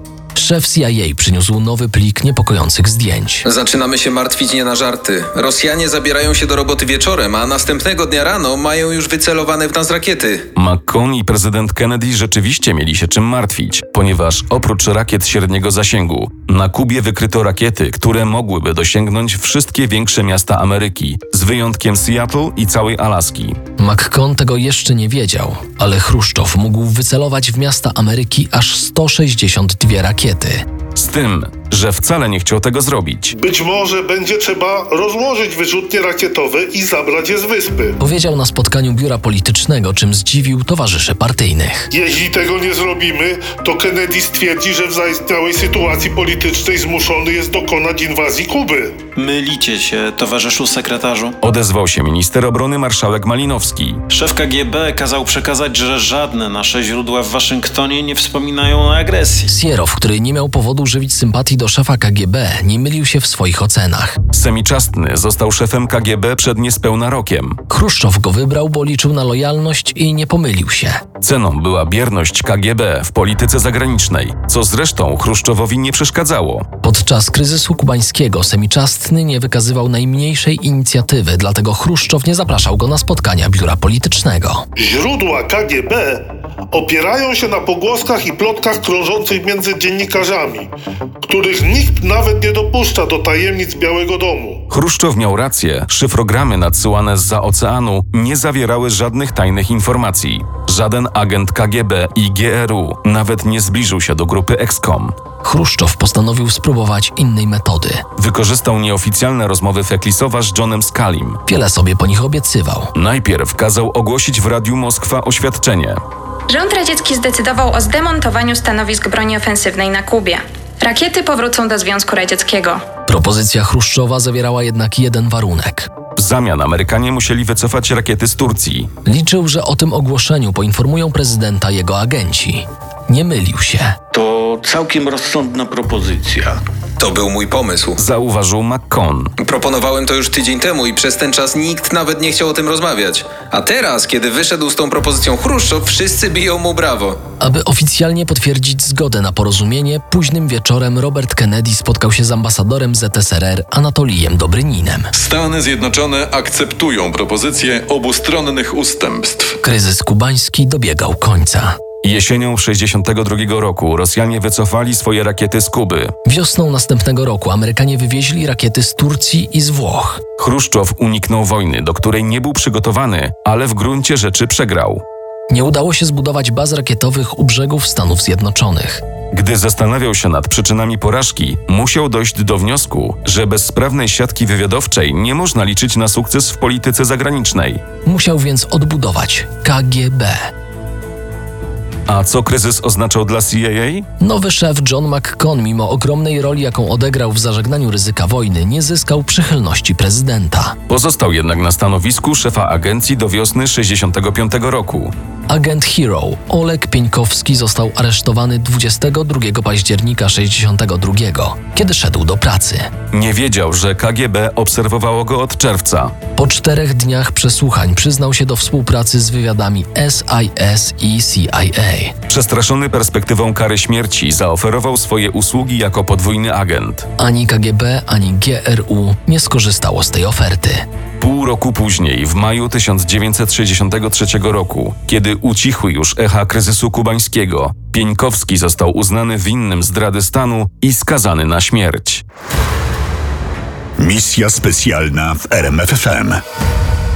Szef CIA przyniósł nowy plik niepokojących zdjęć. Zaczynamy się martwić nie na żarty. Rosjanie zabierają się do roboty wieczorem, a następnego dnia rano mają już wycelowane w nas rakiety. McCone i prezydent Kennedy rzeczywiście mieli się czym martwić, ponieważ oprócz rakiet średniego zasięgu, na Kubie wykryto rakiety, które mogłyby dosięgnąć wszystkie większe miasta Ameryki, z wyjątkiem Seattle i całej Alaski. McCon tego jeszcze nie wiedział, ale Chruszczow mógł wycelować w miasta Ameryki aż 162 rakiety. Z tym, że wcale nie chciał tego zrobić. Być może będzie trzeba rozłożyć wyrzutnie rakietowe i zabrać je z wyspy. Powiedział na spotkaniu biura politycznego, czym zdziwił towarzyszy partyjnych. Jeśli tego nie zrobimy, to Kennedy stwierdzi, że w zaistniałej sytuacji politycznej zmuszony jest dokonać inwazji Kuby. Mylicie się, towarzyszu sekretarzu. Odezwał się minister obrony marszałek Malinowski. Szef KGB kazał przekazać, że żadne nasze źródła w Waszyngtonie nie wspominają o agresji. Sierow, który nie miał powodu żywić sympatii do szefa KGB, nie mylił się w swoich ocenach. Semiczastny został szefem KGB przed niespełna rokiem. Chruszczow go wybrał, bo liczył na lojalność i nie pomylił się. Ceną była bierność KGB w polityce zagranicznej, co zresztą Chruszczowowi nie przeszkadzało. Podczas kryzysu kubańskiego semiczastny nie wykazywał najmniejszej inicjatywy, dlatego Chruszczow nie zapraszał go na spotkania biura politycznego. Źródła KGB opierają się na pogłoskach i plotkach krążących między dziennikarzami, których nikt nawet nie dopuszcza do tajemnic Białego Domu. Chruszczow miał rację, szyfrogramy nadsyłane zza oceanu nie zawierały żadnych tajnych informacji. Żaden agent KGB i GRU nawet nie zbliżył się do grupy EXCOM. Chruszczow postanowił spróbować innej metody. Wykorzystał nieoficjalne rozmowy Feklisowa z Johnem Scalim. Wiele sobie po nich obiecywał. Najpierw kazał ogłosić w Radiu Moskwa oświadczenie. Rząd radziecki zdecydował o zdemontowaniu stanowisk broni ofensywnej na Kubie. Rakiety powrócą do Związku Radzieckiego. Propozycja Chruszczowa zawierała jednak jeden warunek. W zamian Amerykanie musieli wycofać rakiety z Turcji. Liczył, że o tym ogłoszeniu poinformują prezydenta jego agenci. Nie mylił się. To całkiem rozsądna propozycja. To był mój pomysł. Zauważył McCon. Proponowałem to już tydzień temu i przez ten czas nikt nawet nie chciał o tym rozmawiać. A teraz, kiedy wyszedł z tą propozycją Chruszczow, wszyscy biją mu brawo. Aby oficjalnie potwierdzić zgodę na porozumienie, późnym wieczorem Robert Kennedy spotkał się z ambasadorem ZSRR Anatolijem Dobryninem. Stany Zjednoczone akceptują propozycję obustronnych ustępstw. Kryzys kubański dobiegał końca. Jesienią 1962 roku Rosjanie wycofali swoje rakiety z Kuby. Wiosną następnego roku Amerykanie wywieźli rakiety z Turcji i z Włoch. Chruszczow uniknął wojny, do której nie był przygotowany, ale w gruncie rzeczy przegrał. Nie udało się zbudować baz rakietowych u brzegów Stanów Zjednoczonych. Gdy zastanawiał się nad przyczynami porażki, musiał dojść do wniosku, że bez sprawnej siatki wywiadowczej nie można liczyć na sukces w polityce zagranicznej. Musiał więc odbudować KGB. A co kryzys oznaczał dla CIA? Nowy szef John McCone, mimo ogromnej roli, jaką odegrał w zażegnaniu ryzyka wojny, nie zyskał przychylności prezydenta. Pozostał jednak na stanowisku szefa agencji do wiosny 65 roku. Agent Hero Oleg Pieńkowski został aresztowany 22 października 62, kiedy szedł do pracy. Nie wiedział, że KGB obserwowało go od czerwca. Po czterech dniach przesłuchań przyznał się do współpracy z wywiadami SIS i CIA. Przestraszony perspektywą kary śmierci, zaoferował swoje usługi jako podwójny agent. Ani KGB, ani GRU nie skorzystało z tej oferty. Pół roku później, w maju 1963 roku, kiedy ucichły już echa kryzysu kubańskiego, Pieńkowski został uznany winnym zdrady stanu i skazany na śmierć. Misja specjalna w RMFFM.